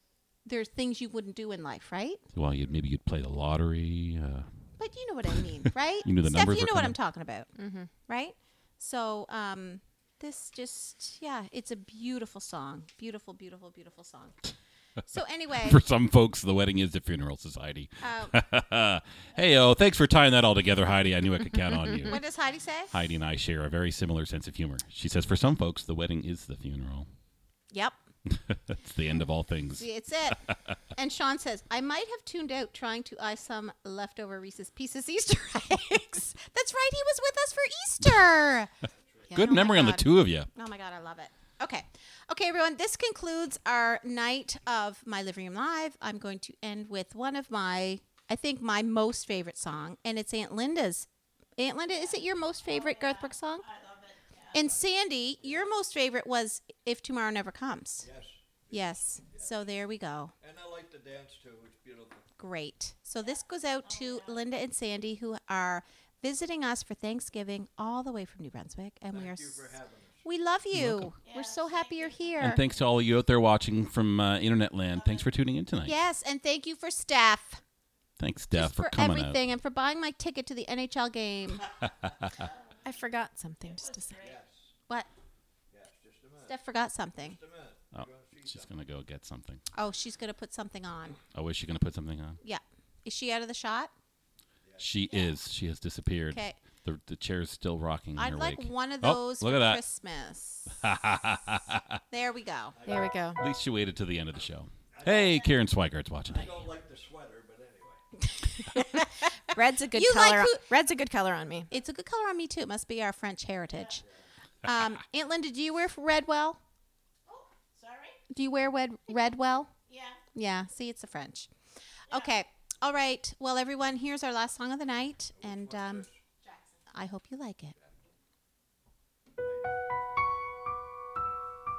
there's things you wouldn't do in life right well, you'd maybe you'd play the lottery. Uh, but you know what i mean right You knew the Steph, numbers you were know what coming. i'm talking about mm-hmm. right so um this just yeah it's a beautiful song beautiful beautiful beautiful song so anyway for some folks, the wedding is the funeral society. uh, hey, oh, thanks for tying that all together, Heidi. I knew I could count on you. what does heidi say Heidi and I share a very similar sense of humor. She says, for some folks, the wedding is the funeral. yep That's the end of all things. See, it's it. and Sean says, I might have tuned out trying to eye some leftover Reese's Pieces Easter eggs. That's right, he was with us for Easter. Yeah. Good Oh my memory on the God. two of you. Oh my God, I love it. Okay. Okay, everyone, this concludes our night of My Living Room Live. I'm going to end with one of my, I think, my most favorite song, and it's Aunt Linda's. Aunt Linda, is it your most favorite Garth Brooks song? I love it. And Sandy, your most favorite was If Tomorrow Never Comes. Yes. Yes. So there we go. And I like the dance too. It's beautiful. Great. So this goes out to Linda and Sandy, who are visiting us for Thanksgiving all the way from New Brunswick, and we are Thank you for s- having us. we love you. We're so happy you're here. And thanks to all of you out there watching from uh, Internet Land. Thanks for tuning in tonight. yes, and thank you for staff Thanks, Steph, for, coming out. everything and for buying my ticket to the NHL game. I forgot something just a second. what? Yes, just a minute. Steph forgot something. Just a minute. Oh, You're gonna see she's going to go get something. Oh, she's gonna put something on. Oh, is she going to put something on? Yeah. Is she out of the shot? She is. She has disappeared. 'Kay. The, the chair's still rocking in I'd her like wake. one of Oh, those look for at that. Christmas. there we go. There we go. At least she waited to the end of the show. Hey, Karen Sweigart's watching. I don't like the sweater, but anyway. Red's a good You like color. who- Red's a good color on me. It's a good color on me too. It must be our French heritage. Um, Aunt Linda, do you wear f- red well? Oh, Sorry? Do you wear red red well? Yeah. Yeah. See, it's the French. Okay. All right. Well, everyone, here's our last song of the night, and um, I hope you like it.